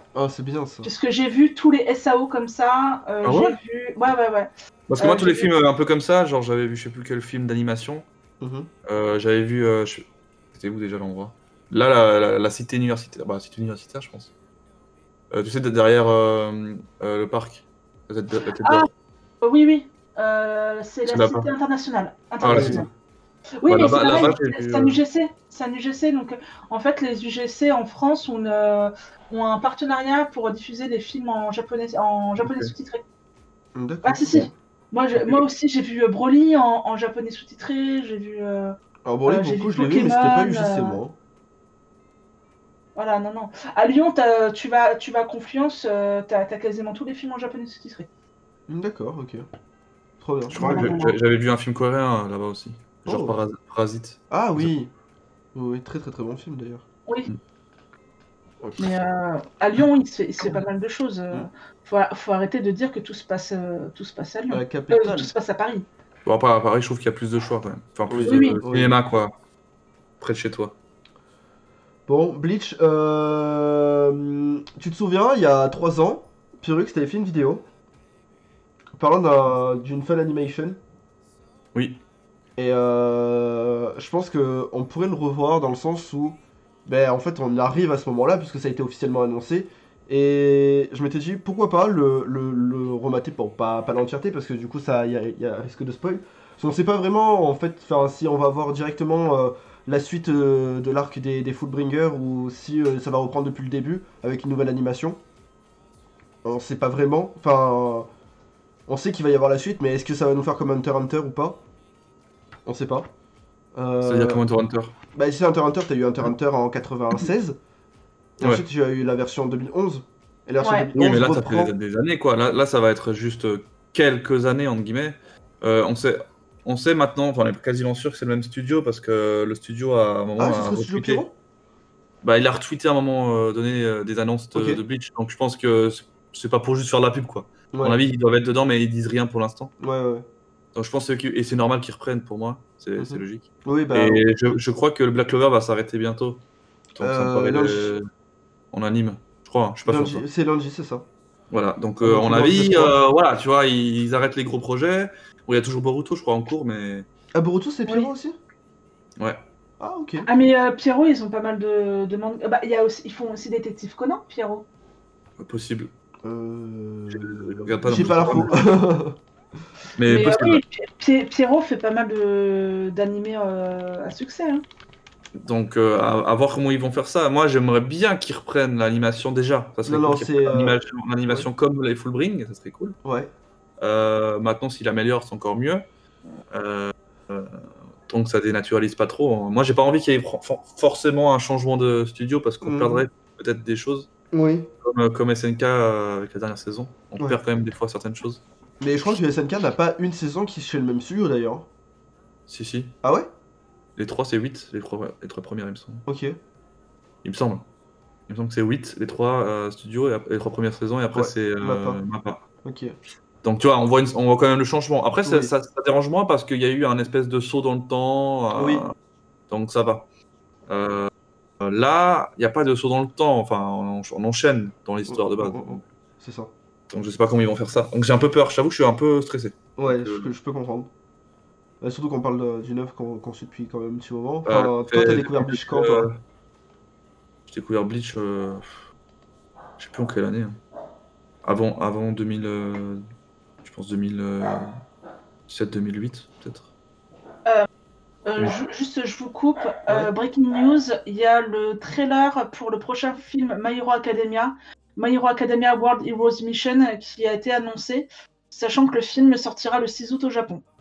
Ah, c'est bien ça. Parce que j'ai vu tous les SAO comme ça. euh, Ah ouais j'ai vu... ouais, ouais, ouais. Parce que Ah, Euh, moi, tous les j'ai- films euh, un peu comme ça, genre j'avais vu je sais plus quel film d'animation. Mhm. Euh, j'avais vu. euh, je- C'était où déjà l'endroit Là, la, la- la cité universitaire. Bah, cité universitaire, je pense. Euh, tu sais, derrière euh, euh, le parc. La tête de- la tête Ah, d'or. Euh, oui, oui. Euh, c'est C'est la là-bas. cité internationale. Ah, la oui. cité. Internationale. oui, mais c'est Bah, là-bas- pareil, là-bas, j'ai c'est vu, c'est un euh, UGC. C'est un UGC. Donc, euh, en fait, les UGC en France ont, une- euh, ont un partenariat pour diffuser les films en japonais, en japonais Ok. sous-titré. Mm, D'accord. Ah si si. Moi, je- moi aussi j'ai vu euh, Broly en, en japonais sous-titré, j'ai vu... euh, Alors bon, là, Euh, j'ai pour le coup, je vu l'ai vu, mais c'était pas Pokémon, UGC, euh, moi. Voilà, non, non. À Lyon, t'as- tu vas, tu vas à Confluence, euh, t'as t'as quasiment tous les films en japonais sous-titré. Mm, D'accord, ok. Trop bien. Je crois que Ouais, j'ai- ouais, ouais. j'avais vu un film coréen euh, là-bas aussi. Genre Oh. Paras- Parasite. Ah oui. Oui, oui, très très très bon film d'ailleurs. Oui. Ok. Mais euh, à Lyon, il se, fait, il se fait pas mal de choses. euh, Faut, faut arrêter de dire que tout se passe, euh, tout se passe à À Lyon. la Euh, capitale. tout se passe à Paris. Bon, après, à Paris, je trouve qu'il y a plus de choix quand même. Enfin, plus Oui, de oui. cinéma, quoi. Près de chez toi. Bon, Bleach, euh... tu te souviens, il y a 3 ans, Pyrux t'avais fait une vidéo parlant d'un- d'une fan animation. Oui. Et euh, je pense que on pourrait le revoir dans le sens où, ben en fait, on arrive à ce moment-là puisque ça a été officiellement annoncé. Et je m'étais dit pourquoi pas le, le, le remater pour pas, pas l'entièreté parce que du coup ça y a, y a risque de spoil. Parce qu'on sait pas vraiment en fait, enfin si on va voir directement euh, la suite euh, de l'arc des, des Foodbringers ou si euh, ça va reprendre depuis le début avec une nouvelle animation. On sait pas vraiment. Enfin, on sait qu'il va y avoir la suite, mais est-ce que ça va nous faire comme Hunter x Hunter ou pas On sait pas. Euh, C'est-à-dire comme Hunter x Hunter. Bah, si Hunter x Hunter, t'as eu Hunter x Hunter en 96. Et Ouais. ensuite, tu as eu la version en 2011. Et la version Ouais. 2011 Oui, mais là, ça reprend- fait des années, quoi. Là, là, ça va être juste euh, quelques années, entre guillemets. Euh, on sait. On sait maintenant, enfin on est quasiment sûr que c'est le même studio parce que le studio à un moment Ah, a ce serait Studio retweeté- Pierrot bah, il a retweeté à un moment euh, donné euh, des annonces de, Ok. de Bleach, donc je pense que c'est- c'est pas pour juste faire de la pub quoi. À Ouais, mon avis ils doivent être dedans mais ils disent rien pour l'instant. ouais, ouais. Donc je pense que et c'est normal qu'ils reprennent pour moi, c'est Mhm. c'est logique. Oui, bah, Et je, je crois que le Black Clover va s'arrêter bientôt. Donc ça Euh, me paraît lundi. euh, en anime. Je crois, hein, je suis pas sûr. Lungi- de ça. c'est Lungi, c'est ça. Voilà, donc euh, Ah, Donc, il on a manque avis, l'espoir. euh, voilà, tu vois, ils, ils arrêtent les gros projets. Bon, il y a toujours Boruto, je crois, en cours, mais Ah, Boruto, c'est Oui. Pierrot aussi Ouais. Ah, ok. Ah mais euh, Pierrot, ils ont pas mal de, de mangas. Bah, il y a aussi, ils font aussi Détective Conan, Pierrot. euh, possible. Euh... je regarde pas non J'ai plus. pas l'info. Mais, Mais, euh, possible. oui, Pi- Pi- Pierrot fait pas mal de- d'animés euh, à succès. hein. Donc euh, à, à voir comment ils vont faire ça. Moi, j'aimerais bien qu'ils reprennent l'animation déjà. Ça serait Non, non, cool qu'ils c'est, reprennent euh, l'animation- l'animation comme les Full Bring, ça serait cool. ouais. Euh, maintenant, s'il améliore, c'est encore mieux. Euh, euh, tant que ça dénaturalise pas trop. hein. Moi, j'ai pas envie qu'il y ait for- for- forcément un changement de studio parce qu'on Mhm. perdrait peut-être des choses, Oui. comme, euh, comme SNK euh, avec la dernière saison. On Ouais. perd quand même des fois certaines choses. Mais je crois que SNK n'a pas une saison qui est chez le même studio d'ailleurs. Si, si. Ah ouais Les trois, c'est 8, les trois, les trois premières, il me semble. Ok. Il me semble. Il Il me semble que c'est 8, les trois euh, studios, et ap- les trois premières saisons, et après Ouais, c'est euh, Mappa. Mappa. Ok. Donc tu vois, on voit, une- on voit quand même le changement. Après, ça, Oui. ça, ça dérange moins parce qu'il y a eu un espèce de saut dans le temps. euh, Oui. Donc ça va. Euh, là, il n'y a pas de saut dans le temps. Enfin, on, encha- on enchaîne dans l'histoire de base. Oh, oh, oh, oh. C'est ça. Donc je sais pas comment ils vont faire ça. Donc j'ai un peu peur. J'avoue que je suis un peu stressé. Ouais, Donc, euh, je, je peux comprendre. Euh, surtout qu'on parle de- d'une œuvre qu'on qu'on suit depuis quand même un petit moment. Euh, Enfin, toi, t'as fait- découvert Bleach quand, euh, toi J'ai découvert Bleach. euh, Je sais plus en quelle année. hein. Avant, avant 2000. euh, Je pense 2007-2008 peut-être. Euh, ju- juste, je vous coupe. Euh, breaking news, il y a le trailer pour le prochain film My Hero Academia, My Hero Academia World Heroes Mission, euh, qui a été annoncé, sachant que le film sortira le 6 août au Japon.